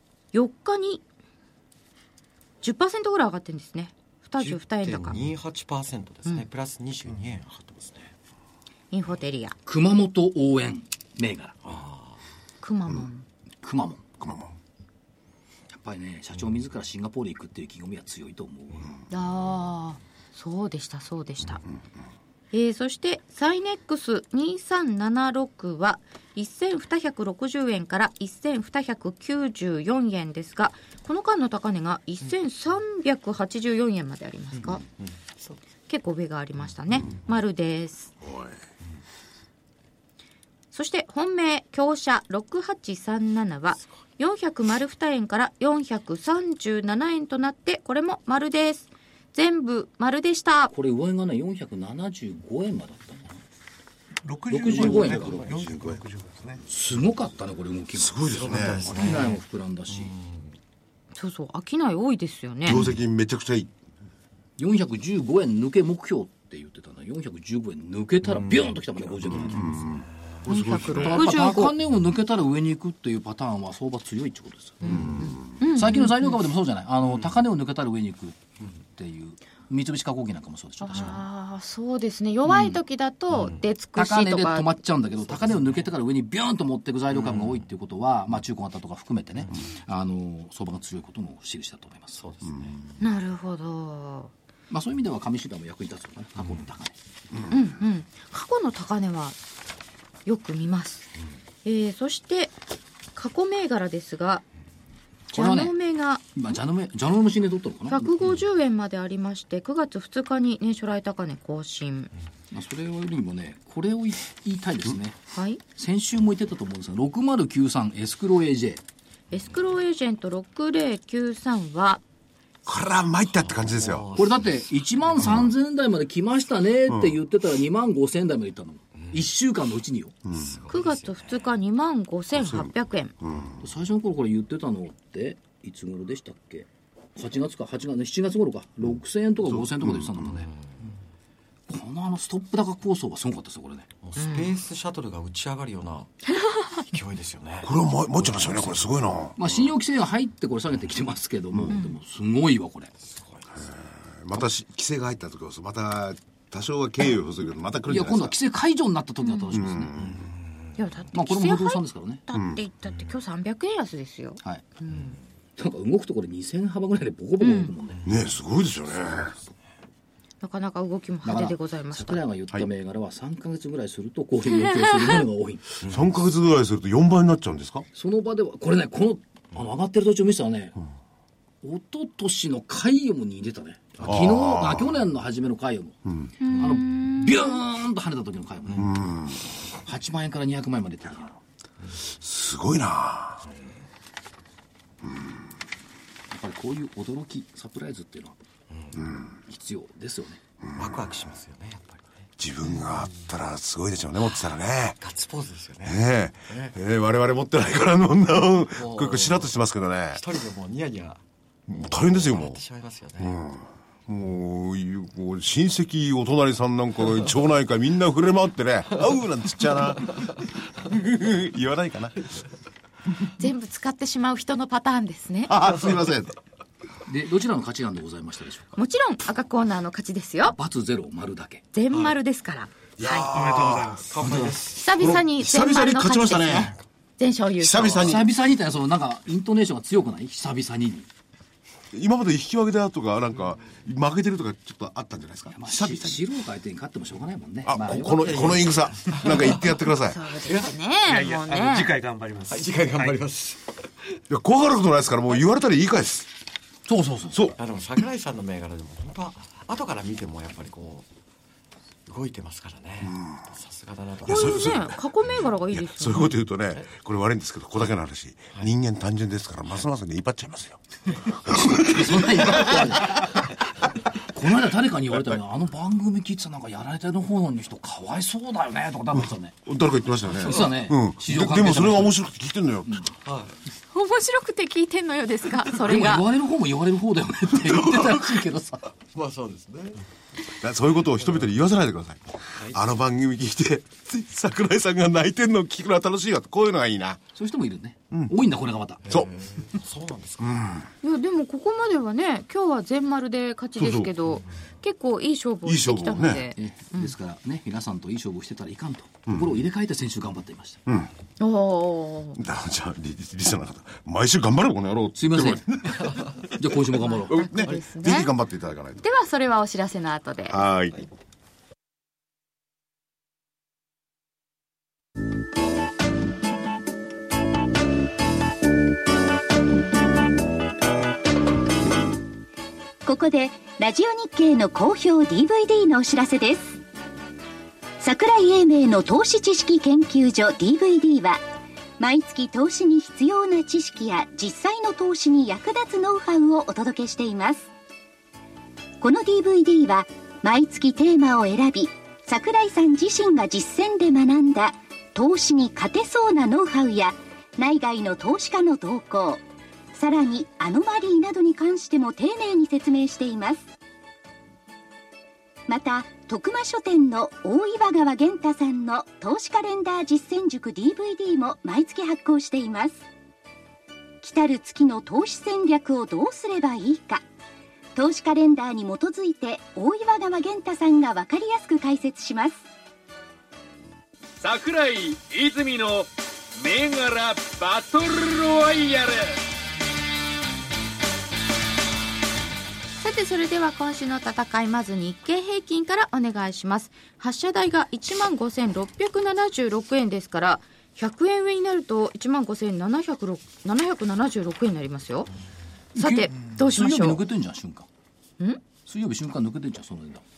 4日に10%ぐらい上がってるんですね22円高10.28%ですね、プラス22円上がってますねインフォテリア熊本応援銘柄くまモン、くまモン熊本やっぱりね社長自らシンガポール行くっていう意気込みは強いと思うわ、ああそうでしたそうでした、えーそしてサイネックス2376は1260円から1294円ですがこの間の高値が1384円までありますか、そう結構上がありましたね、丸ですそして本命強者6837は400丸2円から437円となってこれも丸です全部丸でしたこれ上がね475円までだったのかな六65円だから四百六十ですね。すごかったねこれ動きがすごいですね商いも膨らんだし、そうそう商い多いですよね業績めちゃくちゃいい415円抜け目標って言ってたな415円抜けたらビューンときたもんね50ドル高465値を抜けたら上に行くっていうパターンは相場強いってことですよ、最近の材料株でもそうじゃないあの高値を抜けたら上に行くっていう三菱化工機なんかもそうでしょ確かああそうですね弱い時だと出尽く高し値とでか、止まっちゃうんだけど高値を抜けてから上にビューンと持っていく材料株が多いっていうことは、まあ、中古型とか含めてね、あの相場が強いことの印だと思いますそうですね、なるほどまあ、そういう意味では紙手段も役に立つのかな過去の高値、うんうん過去の高値はよく見ます、えーそして過去銘柄ですがジこれはャねノメが今ジャノメジャノメシで取ったのかな150円までありまして9月2日に年初来高値更新まあ、それよりもねこれを言い言いたいですねはい先週も言ってたと思うんですが6093エスクロ AJ エスクローエージェント6093はこれは参ったって感じですよこれだって1万3000円台まで来ましたねって言ってたら2万5000円台まで行ったの、1週間のうちによ、 9月2日2万5800円最初の頃これ言ってたのっていつ頃でしたっけ8月か8月ね7月頃か6000円とか5000円とかで言ってたんだもんね、このあのストップ高構想がすごかったですよこれねもうスペースシャトルが打ち上がるような勢いですよねこれはま参っちゃいましたよねこれすごいなまあ信用規制が入ってこれ下げてきてますけども、でもすごいわこれまたし規制が入った時こそまた多少は敬意を表するけどまた来るんいじや今ゃない度はで規す制解除になった時だったらしいですね、いやだってまあこれ規も不制動入産っですからねたって言ったって今日300円安ですよはい、なんか動くところ2000幅ぐらいでボコボコ動くもんね、かねえすごいですよねなかなか動きもだか派ら手でございました桜井が言った銘柄は3か月ぐらいするとこういう動きをするものが多い3か月ぐらいすると4倍になっちゃうんですかその場ではこれねこのあの上がってる途中見せたらね、一昨年の海洋に似てたねあ昨日あ去年の初めの海洋も、あのビューンと跳ねた時の海洋ね、8万円から200万円までいってたからすごいなやっぱりこういう驚きサプライズっていうのは必要ですよね、ワクワクしますよねやっぱりね自分があったらすごいでしょうね持ってたらねガッツポーズですよねねえええ我々持ってないからの女をこれこれしらっとしてますけど ね一人でもうニヤニヤ大変ですよやっもてしまいますよね、うもういうこう親戚お隣さんなんかの町内会みんな触れ回ってね「 あう」なんてちっちゃな 言わないかな全部使ってしまう人のパターンですねあすいませんでどちらの価値なんでございましたでしょうかもちろん赤コーナーの勝ちですよ×ゼロ丸だけ全丸ですからおめでとうございます。乾杯です久々に全丸の勝ちですね全勝優勝久々に久々にってのはそのなんかイントネーションが強くない久々に今まで引き分けだとかなんか負けてるとかちょっとあったんじゃないですかまあ久々しに素人相手に勝ってもしょうがないもんねあまあこよかこっのこの言い草なんか言ってやってく ださいそうですねいやいや、もうあの次ね回頑張ります。次回頑張ります、いや怖がることないですからもう言われたらいいかいですたそうそうそうそうあでも桜井さんの銘柄でも本当は後から見てもやっぱりこう動いてますからねさすがかだなとこういうね、過去銘柄がいいいやですそうよいね。うこと言うとね、これ悪いんですけど、ここだけの話、人間単純ですから、ますますね、威張っちゃいますよ。そんな言わなくてあるこの間誰かに言われたよねあの番組聞いてたなんかやられてる方の人かわいそうだよねとか多分言ってたね誰か言ってましたよね。そうだねうん。市場で関係で者もそれが面白くて聞いてんのよ。面白くて聞いてんのよですが、そでれもが言。われる方も言われる方だよねって言ってたらしいけどさまあそうですねだそういうことを人々に言わせないでください。あの番組聞いて、つい桜井さんが泣いてんのを聞くのは楽しいわ。こういうのがいいな。そういう人もいるね、多いんだこれがまたそう。そうなんですか、いやでもここまではね今日は全丸で勝ちですけど結構いい勝負をしてきたのでいい勝ええですからね皆さんといい勝負をしてたらいかんと心を入れ替えて先週頑張っていました、おおーだからじゃあ、リリスナーの方、毎週頑張ろう、この野郎すいませんって じゃあ今週も頑張ろう思っそてうね、ですねぜひ頑張っていただかないと。ではそれはお知らせの後ではーい。ここでラジオ日経の好評 DVD のお知らせです桜井英明の投資知識研究所 DVD は毎月投資に必要な知識や実際の投資に役立つノウハウをお届けしていますこの DVD は毎月テーマを選び桜井さん自身が実践で学んだ投資に勝てそうなノウハウや内外の投資家の動向さらにアノマリーなどに関しても丁寧に説明していますまた徳間書店の大岩川源太さんの投資カレンダー実践塾 DVD も毎月発行しています来たる月の投資戦略をどうすればいいか投資カレンダーに基づいて大岩川源太さんが分かりやすく解説します桜井泉の銘柄バトルロワイヤルさてそれでは今週の戦いまず日経平均からお願いします発射台が1万5676円ですから100円上になると1万5776円になりますよさてどうしまし水曜日抜ょけてんじゃん瞬間うん水曜日瞬間抜けてんじゃんその値